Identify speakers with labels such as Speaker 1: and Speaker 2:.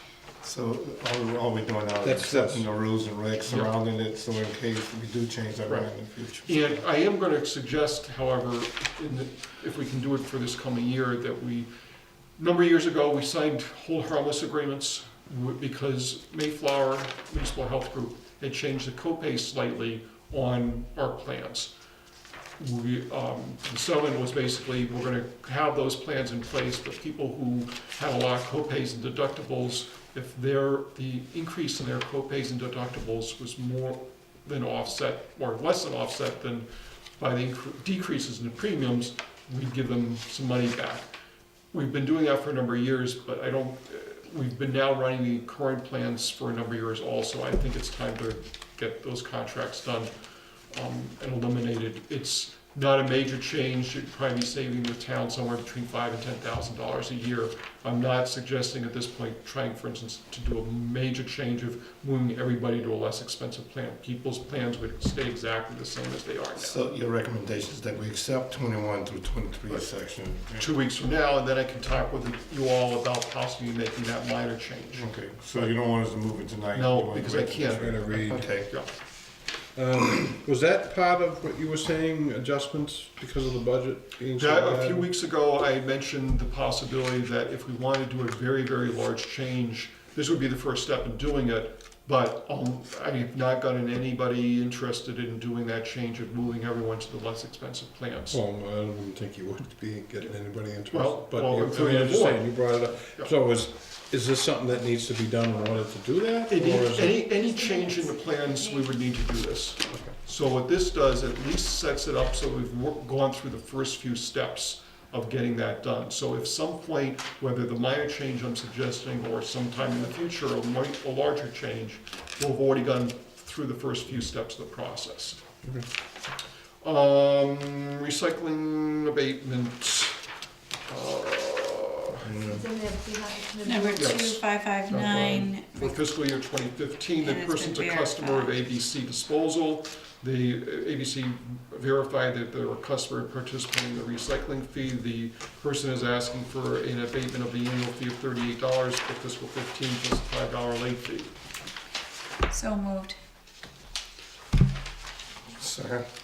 Speaker 1: So all, all we're doing now is
Speaker 2: That's-
Speaker 1: accepting the rules and regs
Speaker 3: Yeah.
Speaker 1: surrounding it, so in case we do change our mind in the future.
Speaker 3: And I am going to suggest, however, in the, if we can do it for this coming year, that we, a number of years ago, we signed whole harmless agreements w- because Mayflower Municipal Health Group had changed the copay slightly on our plans. We, um, the settlement was basically, we're going to have those plans in place, but people who have a lot of copays and deductibles, if their, the increase in their copays and deductibles was more, than offset, or less than offset than by the incre- decreases in the premiums, we give them some money back. We've been doing that for a number of years, but I don't, uh, we've been now running the current plans for a number of years also. I think it's time to get those contracts done um, and eliminated. It's not a major change, it'd probably be saving the town somewhere between five and ten thousand dollars a year. I'm not suggesting at this point trying, for instance, to do a major change of moving everybody to a less expensive plan. People's plans would stay exactly the same as they are now.
Speaker 1: So your recommendation is that we accept twenty-one through twenty-three
Speaker 3: Right.
Speaker 1: section?
Speaker 3: Two weeks from now, and then I can talk with you all about possibly making that minor change.
Speaker 1: Okay, so you don't want us to move it tonight?
Speaker 3: No,
Speaker 1: You want to
Speaker 3: because I
Speaker 1: wait until-
Speaker 3: can't.
Speaker 1: Okay,
Speaker 3: Yeah.
Speaker 2: Um, was that part of what you were saying, adjustments because of the budget being so
Speaker 3: Yeah, a
Speaker 2: bad?
Speaker 3: few weeks ago, I mentioned the possibility that if we wanted to do a very, very large change, this would be the first step in doing it, but um, I have not gotten anybody interested in doing that change of moving everyone to the less expensive plans.
Speaker 2: Well, I don't think you would be getting anybody
Speaker 3: Well,
Speaker 2: interested, but
Speaker 3: well,
Speaker 2: you- I
Speaker 3: including
Speaker 2: mean,
Speaker 3: the
Speaker 2: I'm just
Speaker 3: board.
Speaker 2: saying, you brought it
Speaker 3: Yeah.
Speaker 2: up. So is, is this something that needs to be done in order to do that?
Speaker 3: Any,
Speaker 2: or is it-
Speaker 3: any, any change in the plans, we would need to do this. So what this does, at least sets it up so we've wor- gone through the first few steps of getting that done. So if some point, whether the minor change I'm suggesting or sometime in the future, a mi- a larger change, we'll have already gone through the first few steps of the process. Um, recycling abatement, uh,
Speaker 1: Mm,
Speaker 4: It's in there behind the-
Speaker 5: Number two,
Speaker 3: Yes.
Speaker 5: five, five, nine,
Speaker 3: For fiscal year 2015, the
Speaker 5: And it's
Speaker 3: person's a
Speaker 5: been
Speaker 3: customer of
Speaker 5: verified.
Speaker 3: ABC Disposal. The uh, ABC verified that they were a customer and participating in the recycling fee. The person is asking for an abatement of the annual fee of $38 for fiscal 15 plus a $5 late fee.
Speaker 5: so moved.
Speaker 1: Second,